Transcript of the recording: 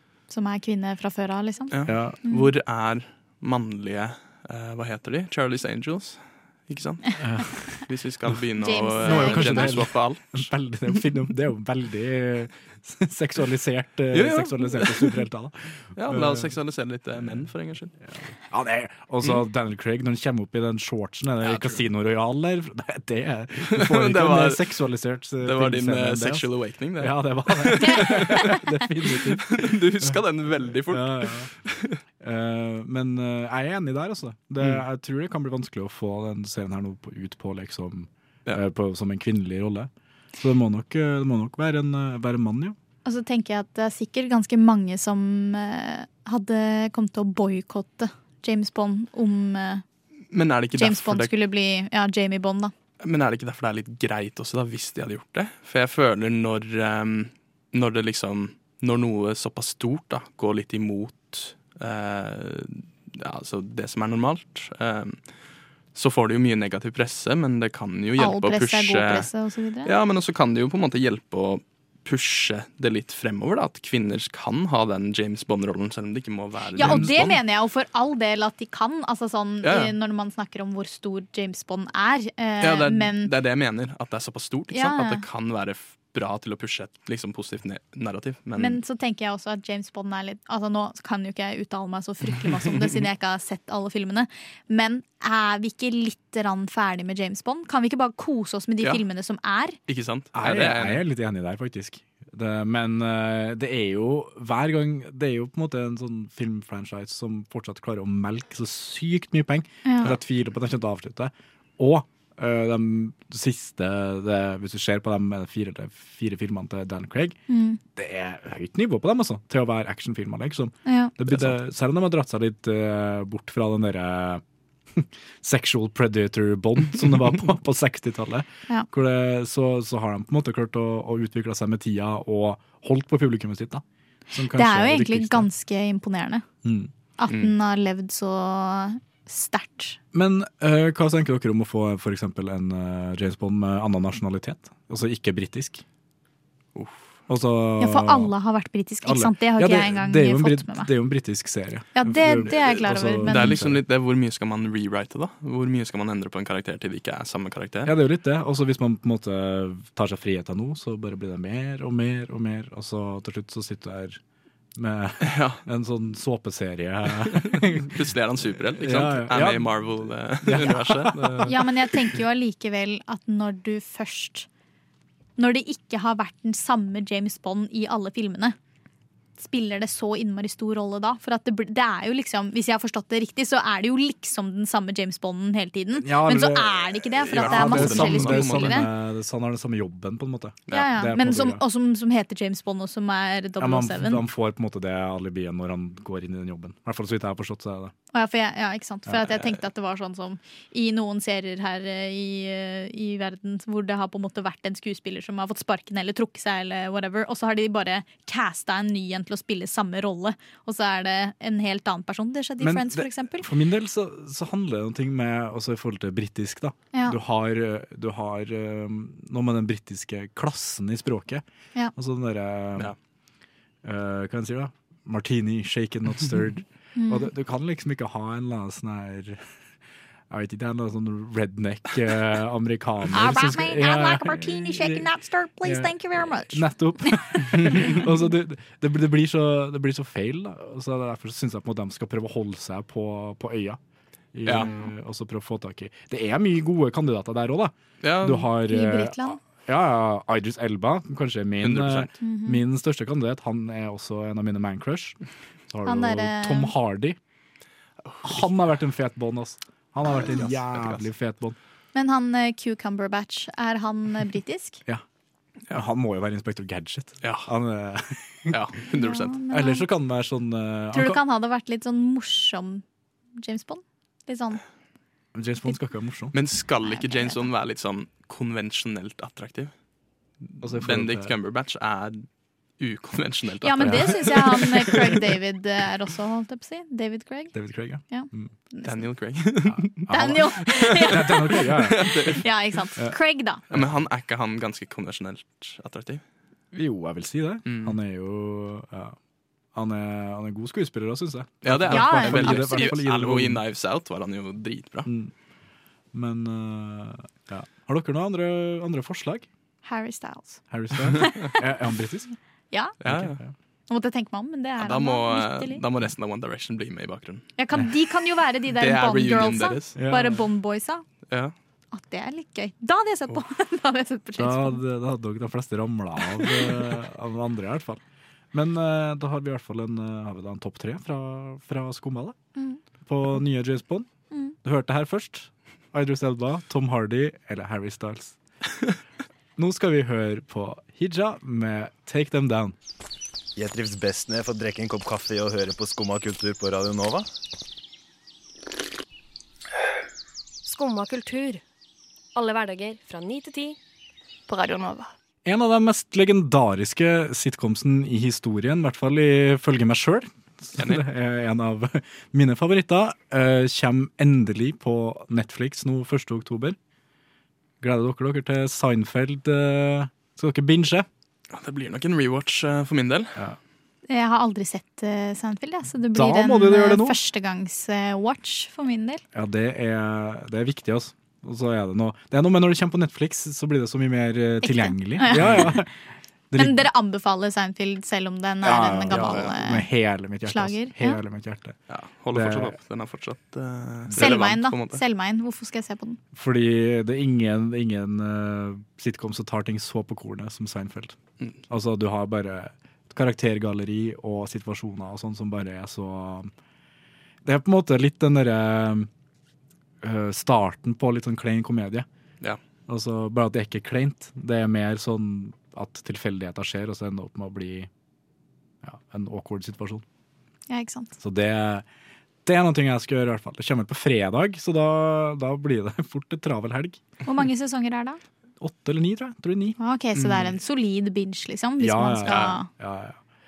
som er kvinne fra før av, liksom. ja. Ja. Hvor er mannlige eh, Hva heter de? Charlies Angels? Ikke sant? Hvis vi skal begynne å James, eh, Nå er jo kanskje det- gender-swappe alt. Veldig, det er jo fin- det er jo veldig eh, seksualisert, eh, Jo, jo. seksualiserte superhelter. da. Ja, la oss seksualisere litt eh, menn, for en gangs skyld. Ja, det er Og så Daniel Craig, når han kommer opp i den shortsen Er det Mm. Ja, true. Casino Royale der? Det, det er Du får Det ikke var- en seksualisert eh, Det var film din senere eh, enn det, sexual awakening, altså. det. Ja, det var det. Definitivt. Du huska den veldig fort. Ja, ja. Eh, men eh, jeg er enig der, altså. Det, Mm. Jeg tror det kan bli vanskelig å få den serien her nå på, ut på liksom Ja. eh, på, som en kvinnelig rolle. Så det må nok, eh, det må nok være, en, eh, være en mann, ja. Og så tenker jeg at det er sikkert ganske mange som eh, hadde kommet til å boikotte James Bond om eh, Men er det ikke James derfor Bond det skulle bli ja, Jamie Bond, da. Men er det ikke derfor det er litt greit også, da, hvis de hadde gjort det? For jeg føler når, ehm, når det liksom Når noe såpass stort da, går litt imot eh, ja, altså det som er normalt, ehm, så får det jo mye negativ presse, men det kan jo All hjelpe å presse er god pushe presse, osv. ja, men også kan det jo på en måte hjelpe å pushe det litt fremover, da. At kvinner kan ha den James Bond-rollen, selv om det ikke må være Ja, og James det Bond. mener jeg jo for all del at de kan. Altså sånn, Ja, ja. eh, Når man snakker om hvor stor James Bond er. eh, Ja, det er, men det er det jeg mener. At det er såpass stort. Ikke Ja. sant? At det kan være f- bra til å pushe et liksom, positivt ne- narrativ. Men, Men så tenker jeg også at James Bond er litt Altså Nå kan jo ikke jeg uttale meg så fryktelig masse om det, siden jeg ikke har sett alle filmene. Men er vi ikke litt rann ferdig med James Bond? Kan vi ikke bare kose oss med de Ja. filmene som er? ikke sant? Jeg, Er det, jeg er litt enig der, faktisk. Det, men eh, det er jo hver gang Det er jo på en måte en sånn filmfranchise som fortsatt klarer å melke så sykt mye penger. at Jeg tviler på at de kommer til å avslutte. Og eh, de siste det, Hvis du ser på de fire, fire filmene til Dan Craig, Mm, det er høyt nivå på dem, altså. Til å være actionfilmer, liksom. ja. Det burde, selv om de har dratt seg litt eh, bort fra den derre sexual predator-bånd som det var på, på 60-tallet, Ja. Hvor det- så, så har de på en måte klart å, å utvikle seg med tida og holdt på publikummet sitt. da. Som Det kanskje er jo egentlig viktigste. ganske imponerende Mm. at den har levd så sterkt. Men eh, hva tenker dere om å få f.eks. en eh, James Bond med annen nasjonalitet? Altså ikke britisk? Altså, Ja, for alle har vært britiske, ikke alle. sant? Det har Ja, ikke jeg engang det er jo en fått brit- med meg. Det er jo en britisk serie. Ja, det, det er jeg klar Altså, over, det er men liksom litt det hvor mye skal man rewrite, da? Hvor mye skal man endre på en karakter til det ikke er samme karakter? Ja, det er jo litt det. Og så hvis man på en måte tar seg friheter nå, så bare blir det mer og mer og mer. Og så til slutt så sitter du her med Ja. en sånn såpeserie. Plutselig er han superhelt, ikke Ja, sant? ja. Er med Ja. i Marvel-universet. Ja, men jeg tenker jo allikevel at når du først Når det ikke har vært den samme James Bond i alle filmene, spiller det så innmari stor rolle da? For at det, bl- det er jo liksom, hvis jeg har forstått det riktig, så er det jo liksom den samme James Bonden hele tiden. Ja, men så det- er det ikke det, for Ja, at det er masse det er forskjellige samme- det er samme- skuespillere. det er- han har den samme jobben, på en måte. Ja, det ja. er på en Men måte som, greia. og som, som heter James Bond, og som er Ja, men 007. han, han får på en måte det alibiet når han går inn i den jobben. I hvert fall så vidt jeg har forstått, så er det det. Å ja, for jeg, ja, ikke sant? For at jeg tenkte at det var sånn som i noen serier her eh, i, eh, i verden, hvor det har på en måte vært en skuespiller som har fått sparken eller trukket seg, eller whatever, og så har de bare casta en ny en til å spille samme rolle, og så er det en helt annen person. Det skjedde i Men Friends, det- for eksempel. For min del så, så handler det om ting med, også i forhold til britisk, da. Ja. Du har, eh, du har eh, noe med den britiske klassen i språket. Ja. Altså den derre Ja. eh, Hva kan jeg si, da? Martini, shaken, not stirred. Mm. Og du, du kan liksom ikke ha en eller annen sånn her jeg vet ikke, det er noe sånn redneck eh, Ah, amerikaner som skal- liksom Ja. please, thank Nettopp. Og så det, det, blir- det, blir så, det blir så feil, da. Og så er det derfor syns jeg på en måte de skal prøve å holde seg på, på øya. I, eh, Ja. Og så prøve å få tak i Det er mye gode kandidater der òg, da. Ja, Du har Um, I eh, Britland. ja, ja, Idris Elba, kanskje min, 100%. eh, Mhm. min største kandidat. Han er også en av mine man-crush. Så har Han eh, du jo derre- Tom Hardy. Han har vært en fet bånd, ass. Han har vært en Vet ikke, ass. jævlig fet bånd. Men han eh, Cucumber Batch, er han eh, britisk? Ja, han må jo være Inspektor Gadget. Ja, Han, eh, ja, 100 men han- ellers så kan han være sånn eh, Tror du han ikke han hadde vært litt sånn morsom James Bond? Litt sånn kan, James Bond skal ikke være morsom. Men skal ikke James Bond være litt sånn konvensjonelt attraktiv? Altså, i forhold til- Benedict Cumberbatch er ukonvensjonelt attraktiv. Ja, men det syns jeg han eh, Craig David eh, er også, holdt jeg på å si. David Craig. David Craig, ja. Daniel Craig. Daniel! Ja, Daniel Craig, ja, ja. ja, ikke sant. Craig, da. Ja, men han er ikke han ganske konvensjonelt attraktiv? Jo, jeg vil si det. Mm. Han er jo ja. han, er, han er god skuespiller òg, syns jeg. Ja, det er Ja, han. ja, Veldig- absolutt. I Alvo i Knives Out var han jo dritbra. Mm. Men eh, ja. Har dere noen andre, andre forslag? Harry Styles. Harry Styles? er, er han britisk? Ja, Ja, Ok, ja. ja. nå måtte jeg tenke meg om, men det er Ja, han da, må, vitterlig. da må resten av One Direction bli med i bakgrunnen. Ja, kan, de kan jo være de der Det er reunionen Bond-girlsa. deres. Ja. Bare Bond-boysa. Ja. At det er litt gøy. Da hadde jeg sett på! Da hadde jeg sett på Da, James Bond. hadde- da hadde dere de fleste ramla av, eh, av de andre, i hvert fall. Men eh, da har vi i hvert fall en, eh, har vi da en topp tre fra, fra Skumma, da. Mm. På nye James Bond. Du hørte her først. Idris Elba, Tom Hardy eller Harry Styles. Nå skal vi høre på Hija med Take Them Down. Jeg trives best når jeg får drikke en kopp kaffe og høre på Skumma kultur på Radio Nova. Skumma kultur. Alle hverdager fra ni til ti. På Radio Nova. En av de mest legendariske sitcomsen i historien, i hvert fall ifølge meg sjøl. Det er en av mine favoritter. Eh, Kjem endelig på Netflix nå 1. oktober. Gleder dere dere til Seinfeld? eh, Skal dere binge? Det blir nok en rewatch eh, for min del. Jeg har aldri sett eh, Seinfeld, jeg, så det Da blir en eh, må du gjøre det nå. førstegangs-watch for min del. Ja, det er, det er viktig, altså. Og så er det noe Det er noe med når det kommer på Netflix, så blir det så mye mer eh, tilgjengelig. Ja, Ja, ja. ja. Det Men ligger- dere anbefaler Seinfeld selv om den er Ja, ja, en ja, gammel ja. eh, Med hele mitt hjerte. Slager, slager, ja. hele mitt hjerte. Holder Det- fortsatt opp. Den er fortsatt eh, Selg meg relevant, inn, på en da. måte. Selg meg inn. Hvorfor skal jeg se på den? Fordi det er ingen, ingen eh, sitcom som tar ting så på kornet som Seinfeld. Mm. Altså, du har bare et karaktergalleri og situasjoner og sånn som bare er så Det er på en måte litt den derre eh, starten på litt sånn klein komedie. Ja. Altså, bare at det er ikke kleint. Det er mer sånn at tilfeldigheter skjer, og så ender det opp med å bli ja, en awkward situasjon. Ja, ikke sant? Så det, det er noe jeg skal gjøre, i hvert fall. Det kommer på fredag, så da, da blir det fort en travel helg. Hvor mange sesonger er det? da? Åtte eller ni, tror jeg. Tror det er ni. Ah, Ok, Så det er en solid binge, liksom? Hvis man skal Mm. ja, ja, ja.